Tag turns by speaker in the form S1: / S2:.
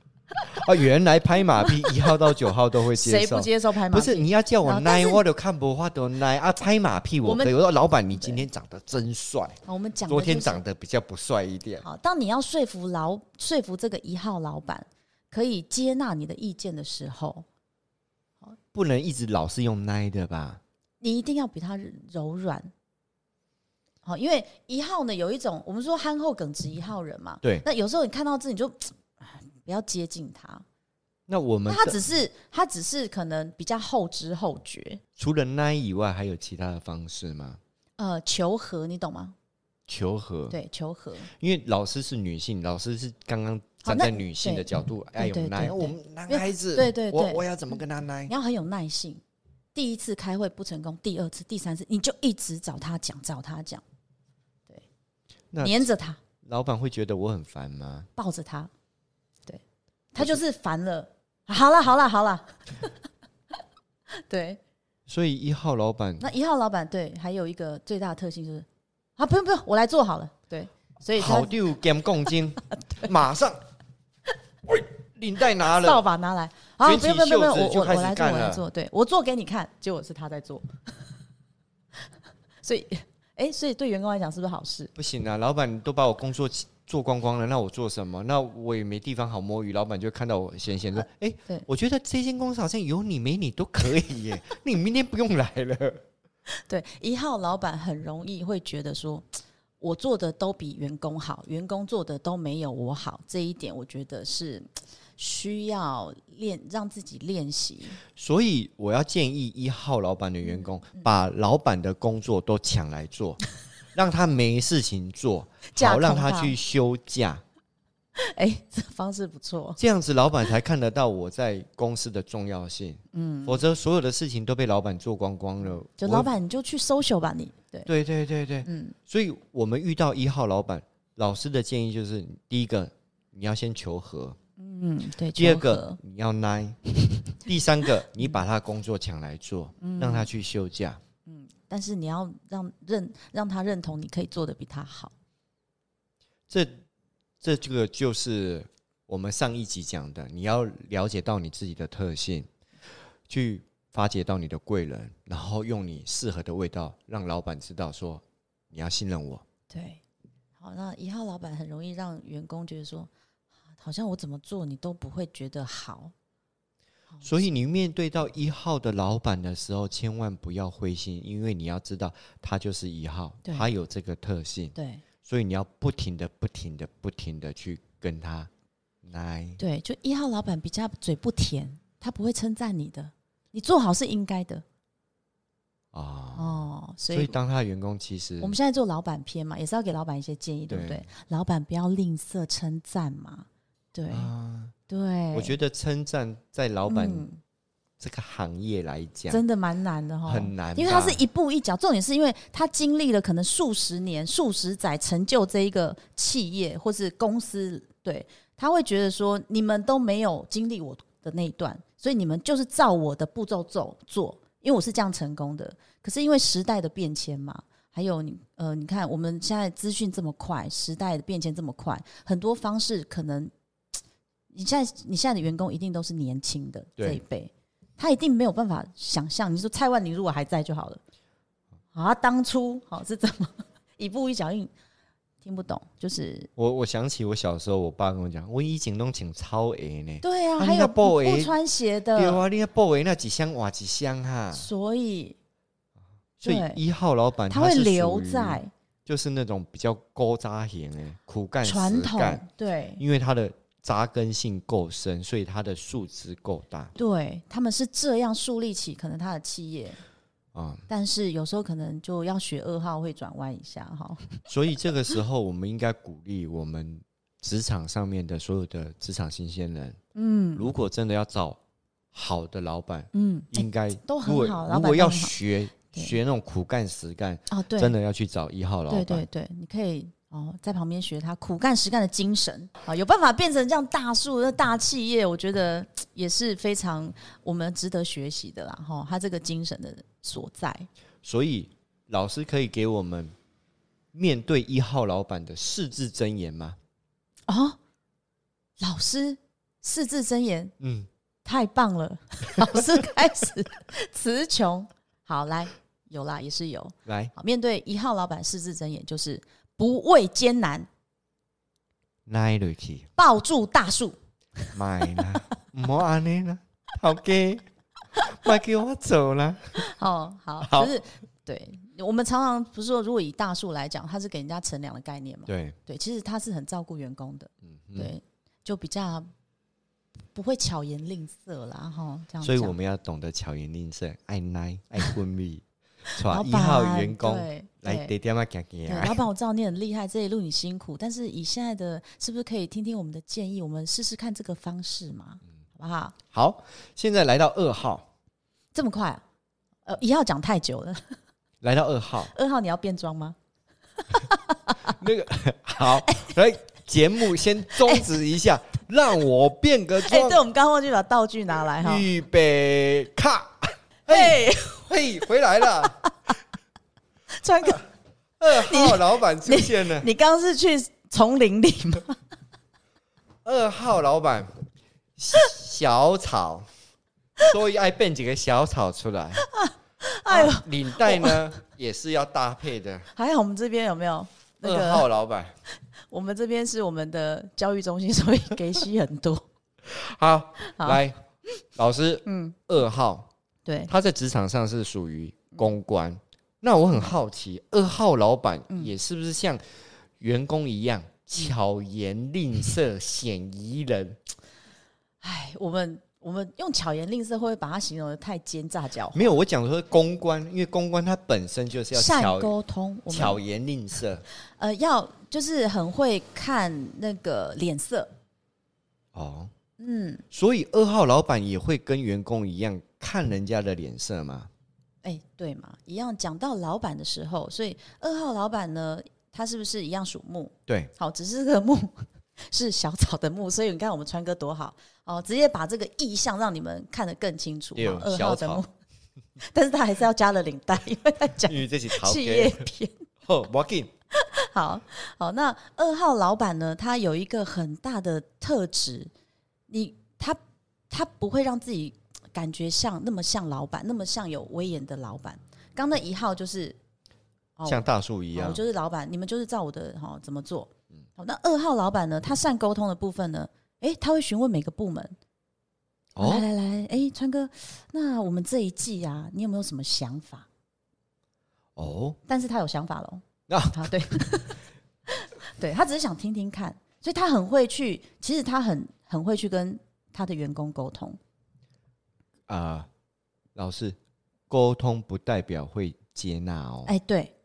S1: 哦，原来拍马屁一号到九号都会接
S2: 谁
S1: 受
S2: 不。接受拍马
S1: 不
S2: 屁？
S1: 是你要叫我
S2: 然后但
S1: 奶，
S2: 是
S1: 我都看不画都奶啊！拍马屁
S2: 我
S1: 我
S2: 们
S1: 可以。我说老板，你今天长得真帅，
S2: 好我们讲的
S1: 昨天
S2: 就是
S1: 长得比较不帅一点。
S2: 好，当你要说服老说服这个一号老板可以接纳你的意见的时候，
S1: 不能一直老是用奶的吧？
S2: 你一定要比他柔软。好，因为一号呢有一种我们说憨厚耿直一号人嘛，
S1: 对，
S2: 那有时候你看到这你就不要接近他，
S1: 那我们
S2: 那他
S1: 这
S2: 只是他只是可能比较后知后觉，
S1: 除了奶以外，还有其他的方式吗？
S2: 呃，求和你懂吗？
S1: 求和，
S2: 对，求和，
S1: 因为老师是女性，老师是刚刚
S2: 好
S1: 站
S2: 那
S1: 在女性的
S2: 对
S1: 角度，哎
S2: 对
S1: 呦
S2: 对
S1: 奶，
S2: 对
S1: 我们男孩子，
S2: 对对嗯
S1: 我
S2: 对
S1: 我要怎么跟他奶
S2: 你？要很有耐性。第一次开会不成功，第二次、第三次，你就一直找他讲，找他讲，
S1: 那
S2: 黏着他，
S1: 老板会觉得我很烦吗？
S2: 抱着他，对他就是烦了。 好了，好了，好了， 对。
S1: 所以一号老板
S2: 那一号老板对，还有一个最大的特性就是，啊，不用不用，我来做好了。对，所以他
S1: 好丢减共 斤，马上，喂，领带拿
S2: 扫
S1: 了，
S2: 把拿来，啊，
S1: 卷
S2: 不
S1: 起
S2: 用不用不
S1: 袖子
S2: 用，我
S1: 就
S2: 我
S1: 开始
S2: 我来做
S1: 干
S2: 我来
S1: 了
S2: 做，对我做给你看，结果是他在做， 所以哎、所以对员工来讲是不是好事？
S1: 不行啊，老板都把我工作起做光光了，那我做什么？那我也没地方好摸鱼，老板就看到我闲闲说，哎、
S2: 啊对
S1: 我觉得这间公司好像有你没你都可以 耶，你明天不用来了。
S2: 对，一号老板很容易会觉得说，我做的都比员工好，员工做的都没有我好，这一点我觉得是需要练，让自己练习。
S1: 所以我要建议一号老板的员工，
S2: 嗯
S1: 把老板的工作都抢来 做，让他没事情做，
S2: 架
S1: 好让
S2: 空
S1: 他
S2: 他
S1: 去休假。
S2: 哎、这方式不错，
S1: 这样子老板才看得到我在公司的重要性。嗯，否则所有的事情都被老板做光光了。
S2: 就
S1: 我
S2: 老，板你就去 social 吧你，对，
S1: 对对对对，
S2: 嗯，
S1: 所以我们遇到一号老板，老师的建议就是：第一个，你要先求和；
S2: 嗯，对，
S1: 第二
S2: 求
S1: 个
S2: 和，，
S1: 你要耐；第三个，你把他的工作抢来做，
S2: 嗯
S1: 让他去休假。
S2: 但是你要让认让他认同你可以做的比他好。
S1: 这这这个就是我们上一集讲的，你要了解到你自己的特性，去发掘到你的贵人，然后用你适合的味道让老板知道说你要信任我。
S2: 对，好，那一号老板很容易让员工觉得说，啊好像我怎么做你都不会觉得好。
S1: 所以你面对到一号的老板的时候，千万不要灰心，因为你要知道他就是一号，
S2: 对
S1: 他有这个特性，
S2: 对
S1: 所以你要不停的、不停的、不停的去跟他来。
S2: 对，就一号老板比较嘴不甜，他不会称赞你的，你做好是应该的
S1: 啊、
S2: 哦。所
S1: 所以
S2: 以
S1: 当他的员工，其实
S2: 我们现在做老板篇嘛，也是要给老板一些建议，对不对
S1: 对？
S2: 老板不要吝啬称赞嘛，对、
S1: 啊，
S2: 对，
S1: 我觉得称赞在老板
S2: 哎嗯
S1: 这个行业来讲，
S2: 真的蛮难的哈，
S1: 很难吧
S2: 因为他是一步一脚，重点是因为他经历了可能数十年、数十载，成就这一个企业或是公司，对他会觉得说你们都没有经历我的那一段，所以你们就是照我的步骤走做，因为我是这样成功的。可是因为时代的变迁嘛，还有你呃，你看我们现在资讯这么快，时代的变迁这么快，很多方式可能。你现在你现在的员工一定都是年轻的
S1: 对
S2: 这一辈，他一定没有办法想象。你说蔡万妮如果还在就好了，啊，他当初好是怎么 一步一脚印，听不懂，就是
S1: 我我想起我小时候，我爸跟我讲，我以前弄请超 A 呢，
S2: 对啊，
S1: 啊
S2: 还
S1: 你那
S2: 有不
S1: boy
S2: 不穿鞋
S1: 对
S2: 的，
S1: 啊，你那报 A 那几箱哇几箱哈，
S2: 所以
S1: 所以
S2: 对
S1: 一号老板
S2: 他会
S1: 是属于
S2: 留在
S1: 就是那种比较高扎型哎，苦干实
S2: 传统
S1: 干，，
S2: 对
S1: 因为他的扎根性够深，所以他的数值够大
S2: 对，他们是这样树立起可能他的企业，
S1: 啊、
S2: 但是有时候可能就要学二号会转弯一下哈，
S1: 所以这个时候我们应该鼓励我们职场上面的所有的职场新鲜人，
S2: 嗯
S1: 如果真的要找好的老板，
S2: 嗯，哎
S1: 应该
S2: 都很
S1: 如果
S2: 好
S1: 如
S2: 老板
S1: 果
S2: 都
S1: 要
S2: 很好
S1: 学
S2: 对
S1: 学那种苦干实干，
S2: 哦对，
S1: 真的要去找一号老
S2: 对
S1: 板。
S2: 对对，你可以哦，在旁边学他苦干实干的精神啊、有办法变成这样大树、呃大企业，我觉得嘖也是非常我们值得学习的啦。哈、他这个精神的所在，
S1: 所以老师可以给我们面对一号老板的四字箴言吗？
S2: 哦，老师四字真言
S1: 嗯，
S2: 太棒了， 老师开始词穷。好，来有啦，也是有。
S1: 来，
S2: 好，面对一号老板四字真言就是不畏艰难，
S1: 奈瑞奇，
S2: 抱住大树。
S1: 买啦， 莫安尼啦，好给，卖给我走啦。
S2: 哦，好，
S1: 好
S2: 就是对我们常常不是说，如果以大树来讲，它是给人家乘凉的概念嘛。
S1: 对，
S2: 对，其实它是很照顾员工的，
S1: 嗯，
S2: 对，就比较不会巧言令色啦，哈，这样讲。
S1: 所以我们要懂得巧言令 色，爱耐，爱昏迷，把
S2: 老
S1: 一
S2: 板
S1: 号员工
S2: 啊对
S1: 来
S2: 对
S1: 得点嘛啊行行
S2: 对，老板，我知道你很厉害，这一路你辛苦，但是以现在的，是不是可以听听我们的建议，我们试试看这个方式嘛，
S1: 嗯
S2: 好不好？
S1: 好，现在来到二号，
S2: 这么快、啊？呃，一号讲太久了，
S1: 来到二 号，
S2: 二号你要变 装吗？
S1: 那个 好，来节目先终止一 下，让我变个
S2: 哎、
S1: 妆
S2: 对，，我们刚刚忘记把道具拿来哈。
S1: 预备，咔，
S2: 哎、
S1: 嘿，回来 了，
S2: 川 哥，
S1: 二号老板出现了，
S2: 你刚刚是去丛林里吗？
S1: 二号老板小草，所以爱变几个小草出来，啊
S2: 哎呦，
S1: 领带呢也是要搭配的，
S2: 还好我们这边有没有那
S1: 二
S2: 个？
S1: 号老板。
S2: 我们这边是我们的教育中心，所以给息 很多。
S1: 好，
S2: 好
S1: 来，老师，
S2: 嗯，
S1: 二号
S2: 对，
S1: 他在职场上是属于公关，那我很好奇，二号老板
S2: 嗯
S1: 也是不是像员工一样巧言令色、嫌疑人？
S2: 哎，我们我们用巧言令色，会不会把它形容的太奸诈狡猾？
S1: 没有，我讲说公关，因为公关它本身就是要
S2: 善
S1: 巧
S2: 沟通，我
S1: 巧
S2: 们
S1: 言令色
S2: 呃要就是很会看那个脸色，
S1: 哦，
S2: 嗯，
S1: 所以二号老板也会跟员工一样看人家的脸色嘛。
S2: 哎，对嘛，一样讲到老板的时候，所以二号老板呢，他是不是一样属木？
S1: 对，
S2: 好，只是这个木 是小草的木，所以你看我们川哥多好哦，直接把这个意象让你们看得更清楚。
S1: 对
S2: 好二
S1: 小
S2: 号的
S1: 草
S2: 木， 但是他还是要加了领带，因为他讲
S1: 因为这是草
S2: 企业片。
S1: 好，不要紧
S2: 好好，那二号老板呢，他有一个很大的特质，你他他不会让自己感觉像那么像老板，那么像有威严的老板。刚那一号就是哦
S1: 像大树一
S2: 好
S1: 样嗯
S2: 我，就是老板，你们就是照我的哈、哦、怎么做。好，那二号老板呢，他善沟通的部分呢，诶，他会询问每个部门，来
S1: 哦
S2: 来来，诶，川哥，那我们这一季啊，你有没有什么想法？
S1: 哦，
S2: 但是他有想法喽。
S1: 啊
S2: 啊，对， 对他只是想听听看，所以他很会去，其实他很很会去跟他的员工沟通。
S1: 啊、老师，沟通不代表会接纳哦，
S2: 哎，对